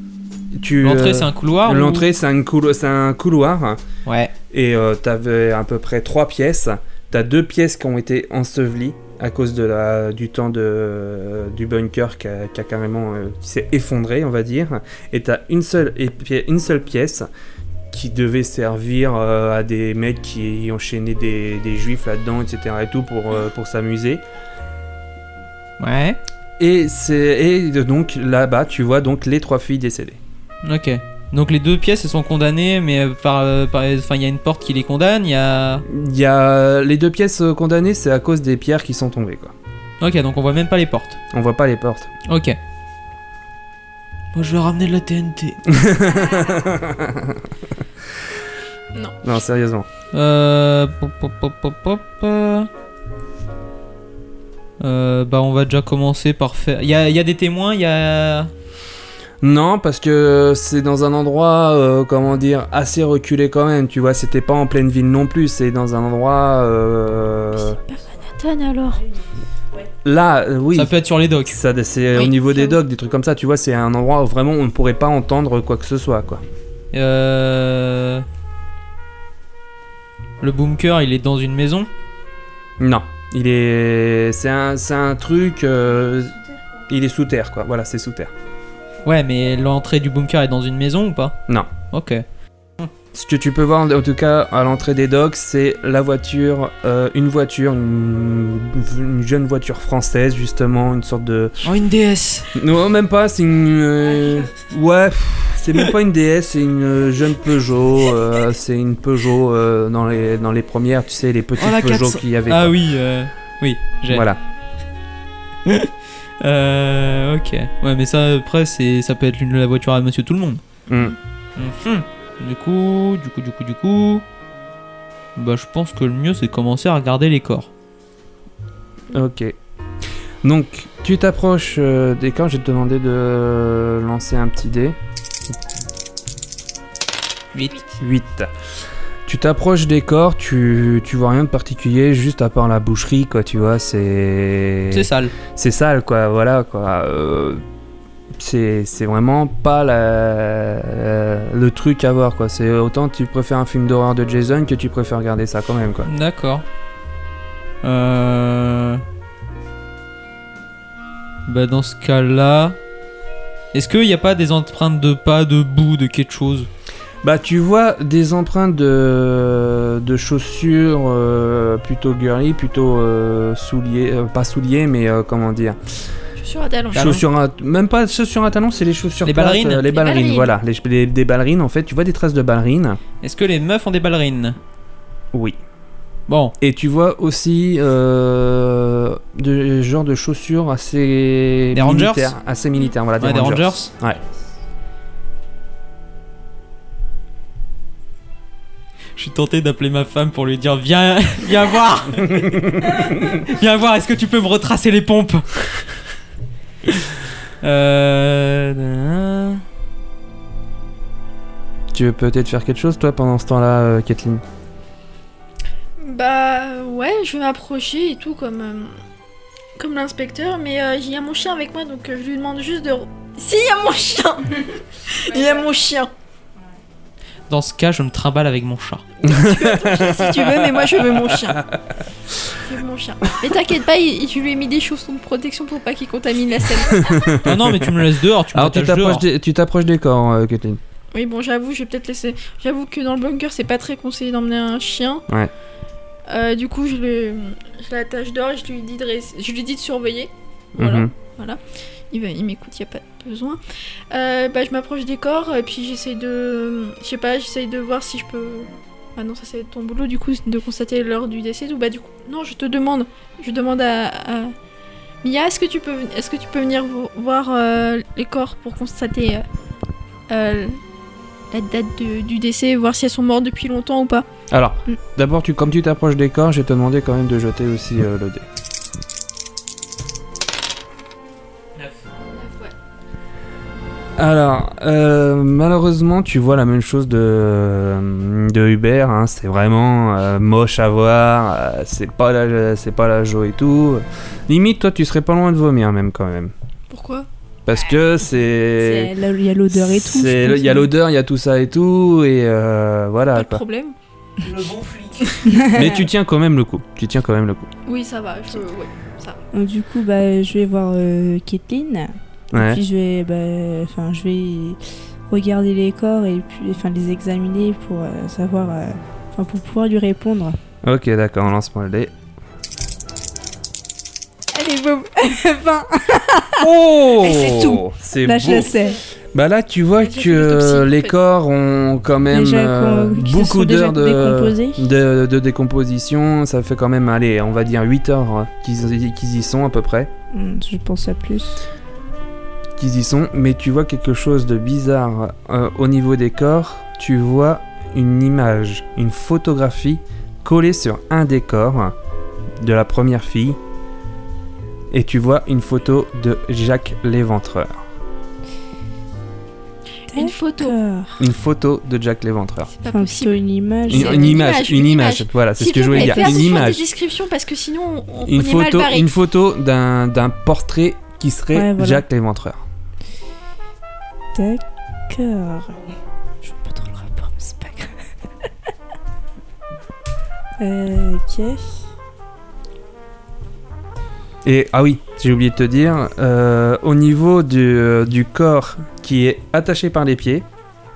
Tu, L'entrée, euh, c'est un couloir ou- L'entrée, c'est un, coulo- c'est un couloir. Ouais. Et euh, t'avais à peu près trois pièces. T'as deux pièces qui ont été ensevelies à cause de la, du temps de, du bunker qui, a, qui a carrément euh, qui s'est effondré, on va dire. Et t'as une seule, épi- une seule pièce qui devait servir euh, à des mecs qui enchaînaient des, des juifs là-dedans, etc. et tout pour, euh, pour s'amuser. Ouais. Et, c'est, et donc là-bas, tu vois donc les trois filles décédées. Ok. Donc les deux pièces, elles sont condamnées, mais euh, par, euh, par- enfin, il y a une porte qui les condamne. Il y a. Il y a les deux pièces euh, condamnées, c'est à cause des pierres qui sont tombées. Quoi. Ok, donc on voit même pas les portes. On voit pas les portes. Ok. Moi, je vais ramener de la TNT. Non. Non, sérieusement. Euh, pop, pop, pop, pop, pop, euh. Euh, bah on va déjà commencer par faire... Il y a, il y a des témoins, il y a... Non, parce que c'est dans un endroit, euh, comment dire, assez reculé quand même. Tu vois, c'était pas en pleine ville non plus. C'est dans un endroit. euh, Manhattan alors. Là, euh, oui. Ça peut être sur les docks. Ça, c'est au Oui, niveau des j'avoue. docks, des trucs comme ça. Tu vois, c'est un endroit où vraiment on ne pourrait pas entendre quoi que ce soit, quoi. Euh... Le bunker, il est dans une maison. Non, il est, c'est un, c'est un truc. euh, Il est sous terre, quoi. Voilà, c'est sous terre. Ouais, mais l'entrée du bunker est dans une maison ou pas Non. Ok. Ce que tu peux voir, en tout cas, à l'entrée des docks, c'est la voiture, euh, une voiture, une, une jeune voiture française, justement, une sorte de. Oh, une déesse Non, même pas, c'est une. euh, Ouais, pff, c'est même pas une DS, c'est une euh, jeune Peugeot. euh, c'est une Peugeot euh, dans, les, dans les premières, tu sais, les petites Oh, la Peugeot 400. qu'il y avait. Ah oui, euh... Oui, j'ai... Voilà. Euh... Ok. Ouais, mais ça, après, c'est... ça peut être l'une- la voiture à monsieur tout le monde. Mm. Mhm. Du coup, du coup, du coup, du coup. Bah, je pense que le mieux c'est de commencer à regarder les corps. Ok. Donc, tu t'approches euh, des corps, je vais te demander de lancer un petit dé. 8. Tu t'approches des corps, tu, tu vois rien de particulier, juste à part la boucherie, quoi, tu vois, c'est... C'est sale. c'est sale quoi voilà quoi Euh, c'est c'est vraiment pas la- euh, le truc à voir quoi c'est autant tu préfères un film d'horreur de Jason que tu préfères regarder ça quand même quoi D'accord. Euh. Bah, dans ce cas-là. Est-ce qu'il n'y a pas des empreintes de pas, de boue, de quelque chose bah tu vois des empreintes de de chaussures euh, plutôt girly plutôt euh, souliers euh, pas souliers mais euh, comment dire Je suis à talons. Talons. chaussures à- même pas chaussures à talons c'est les chaussures Les plates, ballerines. euh, les, Les ballerines, ballerines. voilà les, les- des ballerines en fait tu vois des traces de ballerines Est-ce que les meufs ont des ballerines oui Bon, Et tu vois aussi euh, de genre de chaussures assez Des Rangers militaires, assez militaires, voilà des ouais, des Rangers. Rangers Ouais. Je suis tenté d'appeler ma femme pour lui dire Viens, viens voir Viens voir, est-ce que tu peux me retracer les pompes Euh. Tu veux peut-être faire quelque chose toi pendant ce temps-là, euh, Kathleen Bah ouais, je vais m'approcher et tout comme euh, comme l'inspecteur, mais euh, il y a mon chien avec moi, donc euh, je lui demande juste de. re- Si il y a mon chien, il y a mon chien. Dans ce cas, je me trimballe avec mon chat. Si tu veux, mais moi je veux mon chien. Je veux mon chien. Mais t'inquiète pas, il, il- je lui ai mis des chaussons de protection pour pas qu'il contamine la scène. Ah Non, non, mais tu me laisses dehors, tu me Alors tu attaches dehors. t'approches, des, tu t'approches des corps, euh, Kathleen. Oui bon, j'avoue, je vais peut-être laisser. J'avoue que dans le bunker, c'est pas très conseillé d'emmener un chien. Ouais. Euh, du coup, je le, je l'attache dehors et je lui dis de, res- je lui dis de surveiller. Voilà. Mhm. Il, va- il m'écoute, il n'y a pas besoin. Euh, bah, je m'approche des corps et puis j'essaye de. Je sais pas, j'essaye de voir si je peux. Ah non, ça c'est ton boulot du coup, de constater l'heure du décès. Ou bah du coup, non, je te demande. Je demande à. à- Mia, est-ce que, tu peux, ven- est-ce que tu peux venir vo- voir euh, les corps pour constater euh, euh, la date de- du décès, voir si elles sont mortes depuis longtemps ou pas Alors, Mm. d'abord, tu, comme tu t'approches des corps, je vais te demander quand même de jeter aussi euh, le dé. Alors, euh, malheureusement, tu vois la même chose de, de Hubert. hein. C'est vraiment euh, moche à voir. euh, c'est pas la, c'est pas la joie et tout. Limite, toi, tu serais pas loin de vomir même quand même, Pourquoi parce que c'est. C'est- là, Il y a l'odeur et tout. je c'est- pense. Il y a l'odeur, il y a tout ça et tout, et euh, Pas voilà. de quoi. problème Mais tu tiens quand même le coup. Tu tiens quand même le coup. Oui, ça va. Je, ouais. Donc, du coup, bah, je vais voir euh, Kathleen. Et Ouais. puis je vais, bah, enfin, je vais regarder les corps et puis, enfin, les examiner pour euh, savoir, euh, enfin, pour pouvoir lui répondre. Ok, d'accord. Lance-moi le dé. Elle est boum. Vingt. Oh Et c'est tout. C'est Là, je le beau. sais. Bah là, tu vois C'est que l'autopsie, euh, en les fait. corps ont quand même Déjà euh, qu'on- qu'ils se beaucoup sont déjà d'heures de, décomposés. de, de décomposition. Ça fait quand même, allez, on va dire 8 heures euh, qu'ils qu'ils y sont à peu près. Hmm, Je pense à plus. Qu'ils y sont, mais tu vois quelque chose de bizarre euh, au niveau des corps. Tu vois une image, une photographie collée sur un des corps de la première fille. Et tu vois une photo de Jacques Léventreur. Une photo. D'accord. Une photo de Jack l'Éventreur. C'est pas Enfin, plutôt possible. une image. Une, C'est une image, une image, voilà, c'est ce S'il que te je voulais plaît, dire. fais Une attention aux image, descriptions parce que sinon on, une on est mal photo, barré. une photo d'un d'un portrait qui serait Ouais, voilà. Jack l'Éventreur. D'accord. Je vois pas trop le rapport, mais c'est pas grave. Euh, ok. Et ah oui, j'ai oublié de te dire, euh, au niveau du, euh, du corps qui est attaché par les pieds,